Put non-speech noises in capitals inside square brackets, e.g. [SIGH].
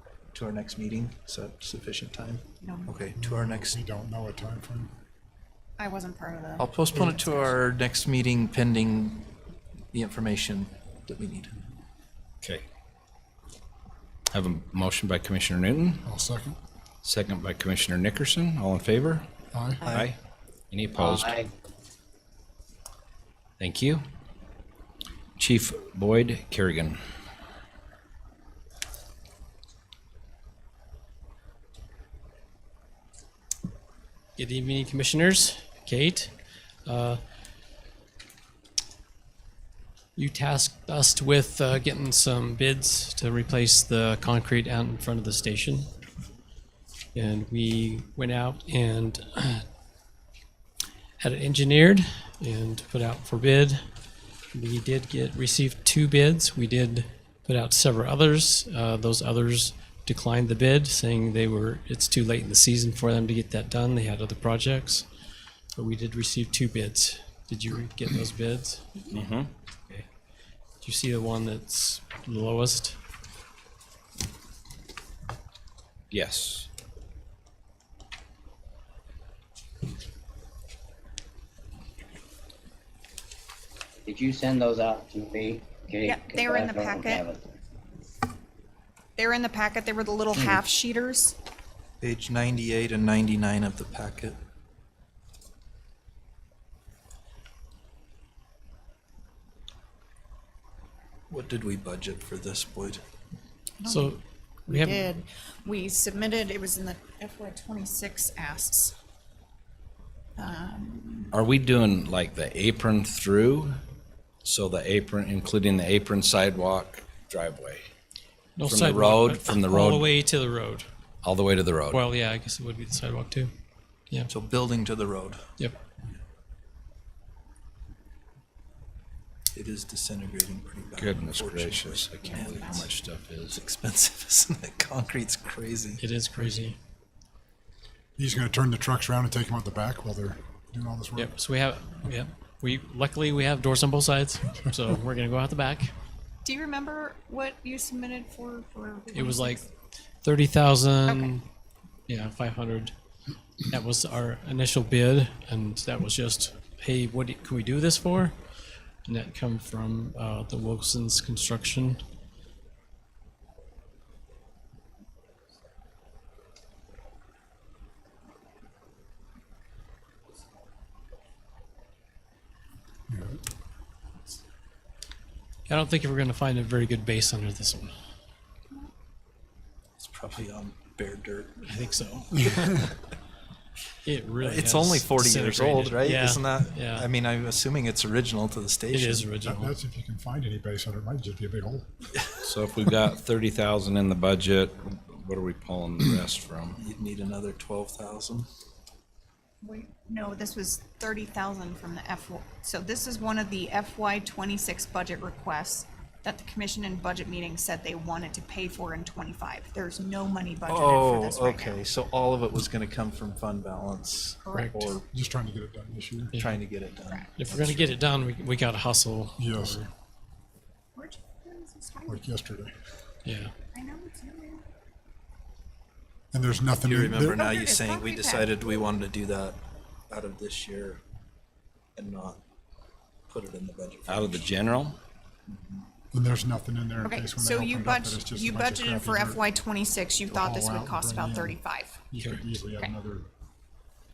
to our next meeting. Is that sufficient time? No. Okay, to our next, We don't know a time frame. I wasn't part of Oh. the, I'll postpone it to our next meeting pending the information that we need. Okay. Have a motion by Commissioner Newton, I'll second. second by Commissioner Nickerson. All in favor? Aye. Aye. Any opposed? Aye. Thank you. Chief Boyd Kerrigan. Good evening, Commissioners. Kate, uh, you tasked us with uh, getting some bids to replace the concrete out in front of the station. And we went out and [CLEARS THROAT] had it engineered and put out for bid. We did get, received two bids. We did put out several others. Uh, those others declined the bid, saying they were, it's too late in the season for them to get that done. They had other projects. But we did receive two bids. Did you re- get those bids? Mm-hmm. Okay. Did you see the one that's lowest? Yes. Did you send those out to me? Kate? Yeah, they 'Cause were I in the don't packet. have it. they were in the packet, they were the Hmm. little half sheeters. Page 98 and 99 of the packet. What did we budget for this, Boyd? So we haven't. Did, we submitted, it was in the FY twenty-six asks. Are we doing like the apron through? So the apron, including the apron sidewalk driveway, No From the sidewalk, road- but from the All road. the way to the road. all the way to the road? Well, yeah, I guess it would be the sidewalk too. Yeah, So building to the road, yep. it is disintegrating pretty bad. Goodness unfortunately. gracious, I can't believe how much [LAUGHS] stuff is. Expensive, isn't it? Concrete's crazy. It is crazy. He's gonna turn the trucks around and take them out the back while they're doing all this work. Yep. So we have, yep. We luckily we have doors on both sides, so we're gonna go out the back. Do you remember what you submitted for, for? the It was like 26? thirty thousand, yeah, five hundred. That was our initial bid, and that was just, hey, what do- can we do this for? And that come from uh, the Wilson's Construction. I don't think we're gonna find a very good base under this one. It's probably on bare dirt. I think so. it really. It's has only 40 years old, disintegrated. right? Yeah. Isn't that? Yeah. I mean, I'm assuming it's original to the it station. is original. That's if you can find any base under it. Might just be a big hole. So if we've got thirty thousand in the budget, what are we pulling the rest from? You'd need another 12,000. Wait, no, this was thirty thousand from the F, so this is one of the FY twenty-six budget requests that the commission and budget meeting said they wanted to pay for in twenty-five. There's no money budgeted for Oh, this right now. okay. So all of it was going to come from fund balance Correct. or Just trying to get it done this year. trying to get it done. If we're gonna get it done, we, we gotta hustle. Where'd Yes, you- where is this highway? like yesterday. Yeah. I know it's nowhere. And there's nothing. You in- remember there- now Oh, you it's saying we concrete pad. decided we wanted to do that out of this year and not put it in the budget. Out of the general? And there's nothing in there in Okay, case when they so you opened up that it's budget, just a you bunch of budgeted for crappy dirt. FY twenty-six, you thought this haul would out and cost bring about in. thirty-five. You could easily have Okay. another,